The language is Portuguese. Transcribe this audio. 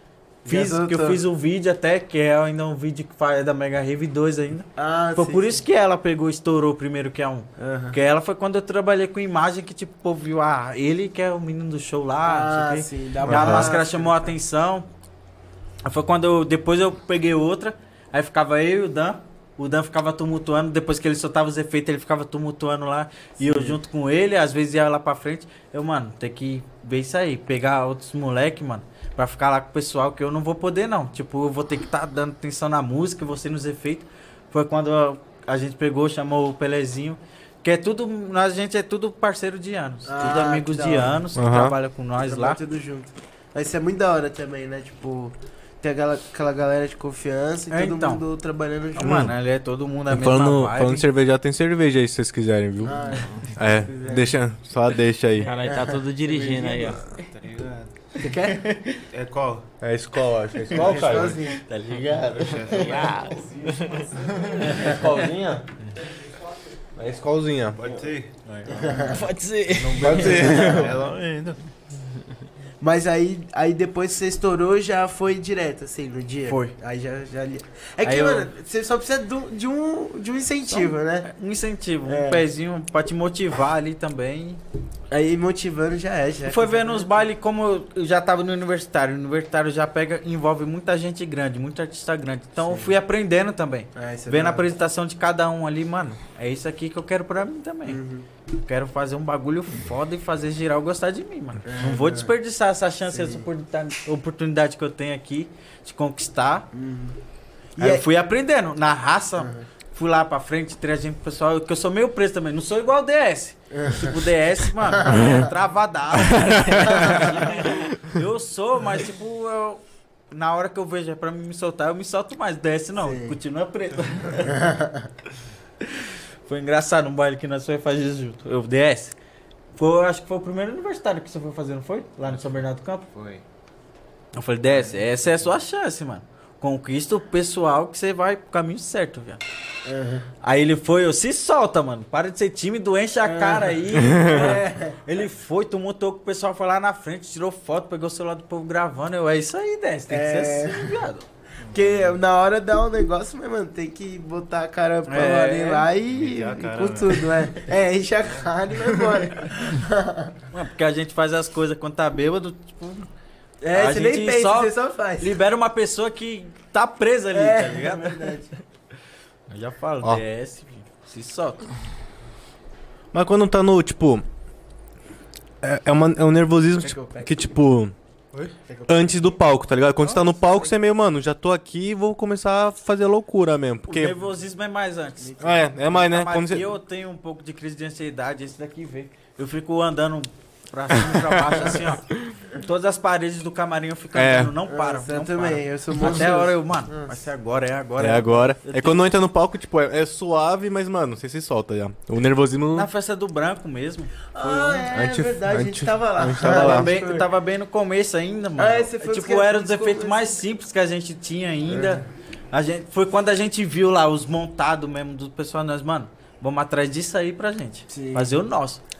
Fiz, que eu fiz um vídeo até, que é ainda um vídeo que faz da Mega Rave 2 ainda. Ah, Foi sim, por sim. isso que ela pegou estourou primeiro que a um. Aham. Porque ela foi quando eu trabalhei com imagem que, tipo, o povo viu, ah, ele que é o menino do show lá, Ah, não sei quê. sim, dá E a máscara chamou a atenção. Aí Foi quando eu, depois eu peguei outra, aí ficava eu e o Dan. O Dan ficava tumultuando, depois que ele soltava os efeitos, ele ficava tumultuando lá. E eu junto com ele, às vezes ia lá pra frente. Eu, mano, tem que ver isso aí, pegar outros moleque, mano, pra ficar lá com o pessoal, que eu não vou poder não. Tipo, eu vou ter que estar dando atenção na música, você nos efeitos. Foi quando a, a gente pegou, chamou o Pelezinho. Que é tudo, a gente é tudo parceiro de anos. Ah, tudo amigos que de anos, que Aham. trabalha com nós Trabalha lá. tudo junto. Mas isso é muito da hora também, né? Tipo, tem aquela, aquela galera de confiança e É, todo então. mundo trabalhando junto. Mano, ali é todo mundo a mesma falando, vibe. falando de cerveja, tem cerveja aí se vocês quiserem, viu? Ah, é, quiser. deixa, só deixa aí. Caralho, tá todo dirigindo aí, ó. Tá ligado? Você quer? É qual? É escola, acho. É escola, cara? Sozinho. Tá ligado? É escolzinha? É escolzinha. Pode ser? Pode ser. Pode ser. Ela ainda. Mas aí, aí depois que você estourou, já foi direto, assim, no dia? Foi. Aí já, já. É que, Aí eu- mano, você só precisa do- de um, de um incentivo, né? Um incentivo, É. um pezinho pra te motivar ali também. Aí motivando já é, já. Foi vendo os bailes como eu- já tava no universitário. O universitário já pega, envolve muita gente grande, muito artista grande. Então eu fui aprendendo também. Isso é Vendo a apresentação de cada um ali, mano. É isso aqui que eu quero pra mim também. Uhum. Quero fazer um bagulho foda e fazer geral gostar de mim, mano. É, Não vou desperdiçar essa chance, essa oportunidade, que eu tenho aqui de conquistar. E Aí é- eu fui aprendendo. Na raça, fui lá pra frente, interagindo com o pessoal, que eu sou meio preso também. Não sou igual o DS. tipo, o DS, mano, é travadado. eu sou, mas tipo, eu- na hora que eu vejo é pra mim me soltar, eu me solto mais. DS não, Sim. continua preto. foi engraçado um baile que nós foi fazer junto. Eu, DS. Foi, acho que foi o primeiro aniversário que você foi fazer, não foi? Lá no São Bernardo do Campo? Foi. Eu falei, desce, essa é a sua chance, mano. Conquista o pessoal que você vai pro caminho certo, viado. Aí ele foi, eu se solta, mano. Para de ser tímido, enche a cara aí. É. Ele foi, tumultuou com o pessoal foi lá na frente, tirou foto, pegou o celular do povo gravando. Eu, é isso aí, desce, tem que É. ser assim, viado. Porque na hora dá um negócio, mas, mano, tem que botar a cara pra É. lá e, e cara, com né? tudo, né? É, enche a cara e vai embora. Mano, porque a gente faz as coisas quando tá bêbado, tipo, É, A você nem gente pensa, só você só faz. libera uma pessoa que tá presa ali, é, tá ligado? É verdade. Eu já falo, Ó. desce, se solta. Mas quando tá no, tipo. É, é, uma- é um nervosismo que tipo, que, tipo. Oi? Antes do palco, tá ligado? Quando você tá no palco, você é meio, mano, já tô aqui e vou começar a fazer loucura mesmo. O Porque. nervosismo é mais antes. Ah, é, é mais, né? Mas Quando você... eu tenho um pouco de crise de ansiedade, esse daqui vê. Eu fico andando pra cima e pra baixo, assim, ó. Todas as paredes do camarim eu fico É. andando, não para. Nossa, eu não também, para. eu sou Até a hora eu, mano, vai ser agora, é agora. É agora. Eu É tenho- quando entra no palco, tipo, é, é suave, mas, mano, você se solta já. O nervosismo. Na festa do branco mesmo. Ah, é, A gente- verdade, a a gente tava lá. a gente Eu tava lá. bem, eu tava bem no começo ainda, mano. Ah, esse foi um dos tipo, que- era os dos efeitos mais simples que a gente tinha ainda. A gente, foi quando a gente viu lá os montados mesmo do pessoal, nós, mano, vamos atrás disso aí pra gente. Sim. Fazer o nosso.